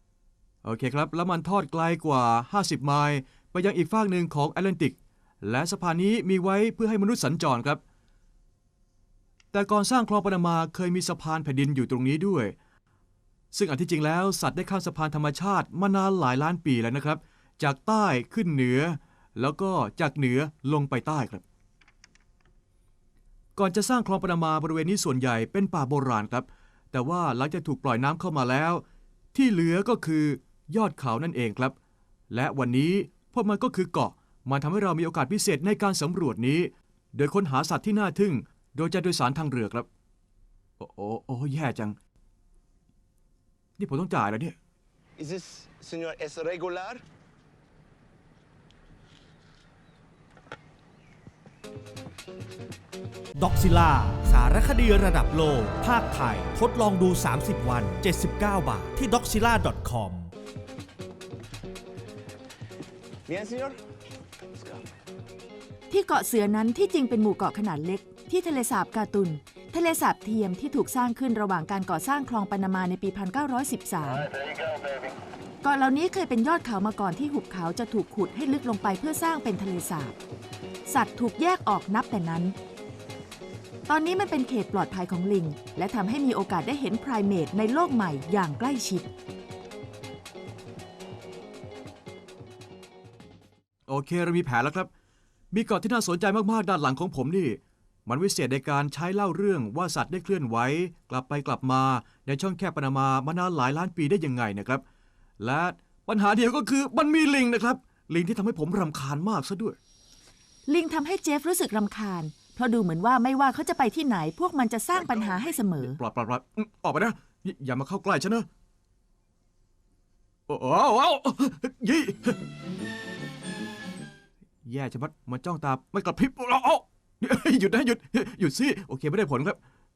โอเคครับ แล้วมันทอดไกลกว่า 50 ไมล์ไปยังอีกฝั่งหนึ่งของแอตแลนติก และสะพานนี้มีไว้เพื่อให้มนุษย์สัญจรครับ แต่ก่อนสร้างคลองปานามาเคยมีสะพานแผ่นดินอยู่ตรงนี้ด้วย ซึ่งอันที่จริงแล้วสัตว์ได้ข้ามสะพานธรรมชาติมานานหลายล้านปีแล้วนะครับ จากใต้ขึ้นเหนือ แล้วก็จากเหนือลงไปใต้ครับ ก่อนจะสร้างคลองปานามาบริเวณนี้ส่วนใหญ่เป็นป่าโบราณครับ แต่ว่าหลังจากถูกปล่อยน้ำเข้ามาแล้ว ที่เหลือก็คือยอดเขานั่นเองครับ และวันนี้พวกมันก็คือเกาะมันทำให้เรามีโอกาสพิเศษในการสำรวจนี้ โดยค้นหาสัตว์ที่น่าทึ่ง โดยจะโดยสารทางเรือครับ โอ้โอ้โอ้แย่จัง นี่ผมต้องจ่ายแล้วเนี่ย Is this Senor es regular? ด็อกซิล่า สารคดีระดับโลก ภาคไทย ทดลองดู 30 วัน 79 บาท ที่ doxila.com Bien, señor. Let's go. ที่เกาะเสือนั้นที่จริงเป็นหมู่เกาะขนาดเล็ก ที่ทะเลสาบกาตุน ทะเลสาบเทียมที่ถูกสร้างขึ้นระหว่างการก่อสร้างคลองปานามาในปี 1913เกาะเหล่านี้เคยเป็นยอดเขามาก่อนที่หุบเขาจะถูกขุดให้ลึกลงไปเพื่อสร้างเป็นทะเลสาบ สัตว์ถูกแยกออกนับแต่นั้น ตอนนี้มันเป็นเขตปลอดภัยของลิง และทำให้มีโอกาสได้เห็นไพรเมทในโลกใหม่อย่างใกล้ชิด โอเคเรามีแผนแล้วครับ มีเกาะที่น่าสนใจมากๆด้านหลังของผมนี่ มันวิเศษในการใช้เล่าเรื่องว่าสัตว์ได้เคลื่อนไหวกลับไปกลับมาในช่องแคบปานามามานานหลายล้านปีได้ยังไงนะครับ และปัญหาเดียวก็คือมันมีลิงนะครับ ลิงที่ทำให้ผมรำคาญมากซะด้วย ลิงทำให้เจฟรู้สึกรำคาญ เพราะดูเหมือนว่าไม่ว่าเขาจะไปที่ไหน พวกมันจะสร้างปัญหาให้เสมอ ปลอดปลอดปลอดอืมออกไปนะอย่าอย่ามาเข้าใกล้ฉันนะโอ้โหโอ้โหยี่แย่ชะมัดมันจ้องตาไม่กระพริบเอาเอาหยุดนะหยุดหยุดสิโอเคไม่ได้ผลครับ